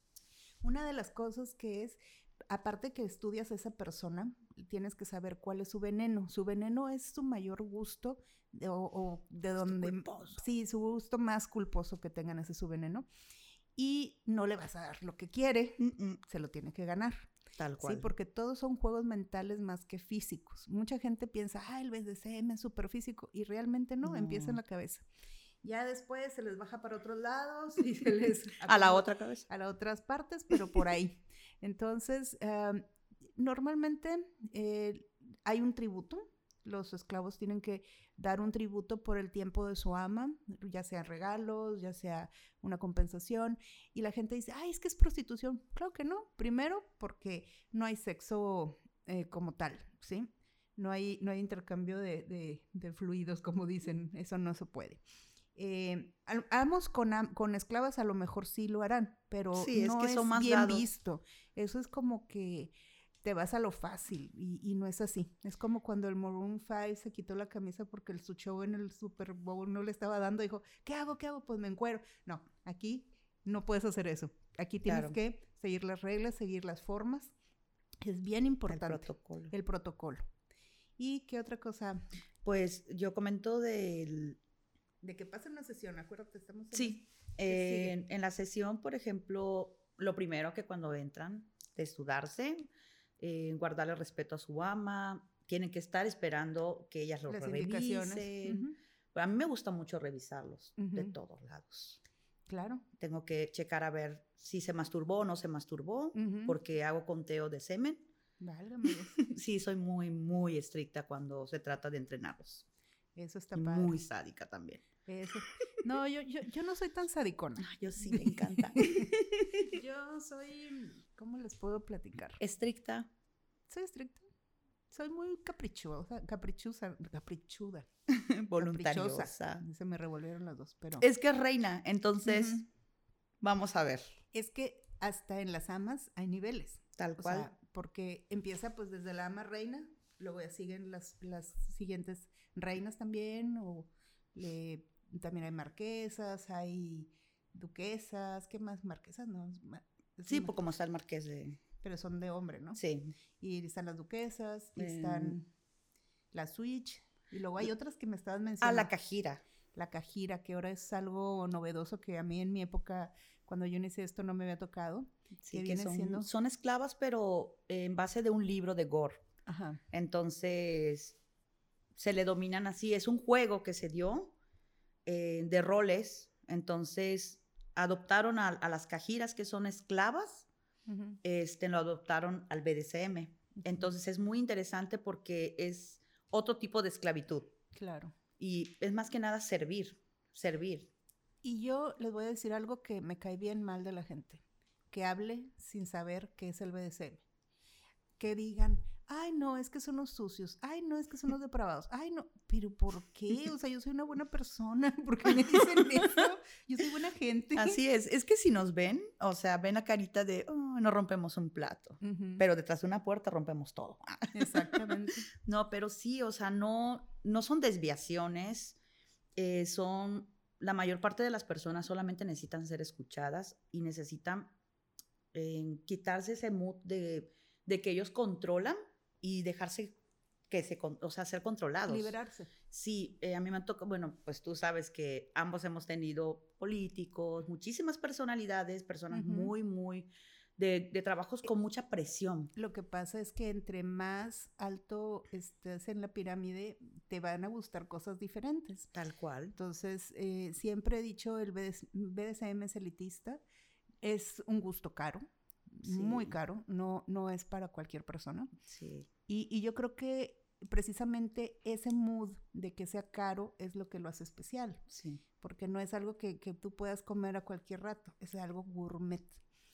Una de las cosas que es aparte que estudias a esa persona, tienes que saber cuál es su veneno. Su veneno es su mayor gusto o, de donde... Sí, su gusto más culposo que tengan ese es su veneno. Y no le vas a dar lo que quiere, se lo tiene que ganar. Tal cual. Sí, porque todos son juegos mentales más que físicos. Mucha gente piensa, ah, el BDSM es súper físico, y realmente no, empieza en la cabeza. Ya después se les baja para otros lados y se les... a la otra cabeza. A las otras partes, pero por ahí. Entonces, normalmente eh, hay un tributo. Los esclavos tienen que dar un tributo por el tiempo de su ama, ya sea regalos, ya sea una compensación. Y la gente dice, ay, es que es prostitución. Claro que no. Primero, porque no hay sexo eh, como tal, ¿sí? No hay, no hay intercambio de, de fluidos, como dicen. Eso no se puede. Eh, amos con, con, esclavas a lo mejor sí lo harán, pero no es, que son más bien visto. Eso es como que te vas a lo fácil y, no es así. Es como cuando el Maroon 5 se quitó la camisa porque el, su show en el Super Bowl no le estaba dando, dijo, ¿qué hago? ¿Qué hago? Pues me encuero. No, aquí no puedes hacer eso. Aquí tienes que seguir las reglas, seguir las formas. Es bien importante. El protocolo. El protocolo. ¿Y qué otra cosa? Pues yo comento del de que pase una sesión, acuérdate, estamos en Sí, en, la sesión, por ejemplo, lo primero que cuando entran, desnudarse, eh, guardarle respeto a su ama, tienen que estar esperando que ellas lo revisen. A mí me gusta mucho revisarlos de todos lados. Claro. Tengo que checar a ver si se masturbó o no se masturbó, porque hago conteo de semen. Válgame. sí, soy muy, muy estricta cuando se trata de entrenarlos. Eso está padre. Muy sádica también. No, yo, yo, yo, no soy tan sadicona. yo sí, me encanta. yo soy, ¿cómo les puedo platicar? Estricta. Soy estricta. Soy muy caprichosa, caprichuda, caprichuda. Voluntariosa. Se me revolvieron las dos, pero... Es que es reina, entonces, vamos a ver. Es que hasta en las amas hay niveles. Tal cual. porque empieza pues desde la ama reina, luego ya siguen las, las siguientes reinas también, o le también hay marquesas, hay duquesas, ¿qué más? Marquesas, no. Sí, pues como está el marqués de... Pero son de hombre, ¿no? Sí. Y están las duquesas, y están em. la switch, y luego hay otras que me estabas mencionando. Ah, la cajira. La cajira, que ahora es algo novedoso que a mí en mi época, cuando yo inicié esto, no me había tocado. Sí, que, son, siendo... son esclavas, pero en base de un libro de Gore. Ajá. Entonces, se le dominan así. Es un juego que se dio eh, de roles, entonces adoptaron a, las cajiras que son esclavas, este, lo adoptaron al BDSM. Entonces es muy interesante porque es otro tipo de esclavitud. Claro. Y es más que nada servir, servir. Y yo les voy a decir algo que me cae bien mal de la gente, que hable sin saber qué es el BDSM. Que digan, ay, no, es que son los sucios, ay, no, es que son los depravados, ay, no, pero ¿por qué? O sea, yo soy una buena persona, ¿por qué me dicen eso? Yo soy buena gente. Así es, es que si nos ven, o sea, ven la carita de, oh, no rompemos un plato, pero detrás de una puerta rompemos todo. Exactamente. no, pero sí, o sea, no, no son desviaciones, eh, son, la mayor parte de las personas solamente necesitan ser escuchadas y necesitan eh, quitarse ese mood de, de que ellos controlan y dejarse que se, o sea, ser controlados. Liberarse. Sí, eh, a mí me toca, bueno, pues tú sabes que ambos hemos tenido políticos, muchísimas personalidades, personas muy, muy, de, de, trabajos con mucha presión. Lo que pasa es que entre más alto estés en la pirámide, te van a gustar cosas diferentes. Tal cual. Entonces, eh, siempre he dicho, el BDSM es elitista, es un gusto caro muy caro, no, no es para cualquier persona. Sí. Y, y, yo creo que precisamente ese mood de que sea caro es lo que lo hace especial. Sí. Porque no es algo que, que tú puedas comer a cualquier rato, es algo gourmet.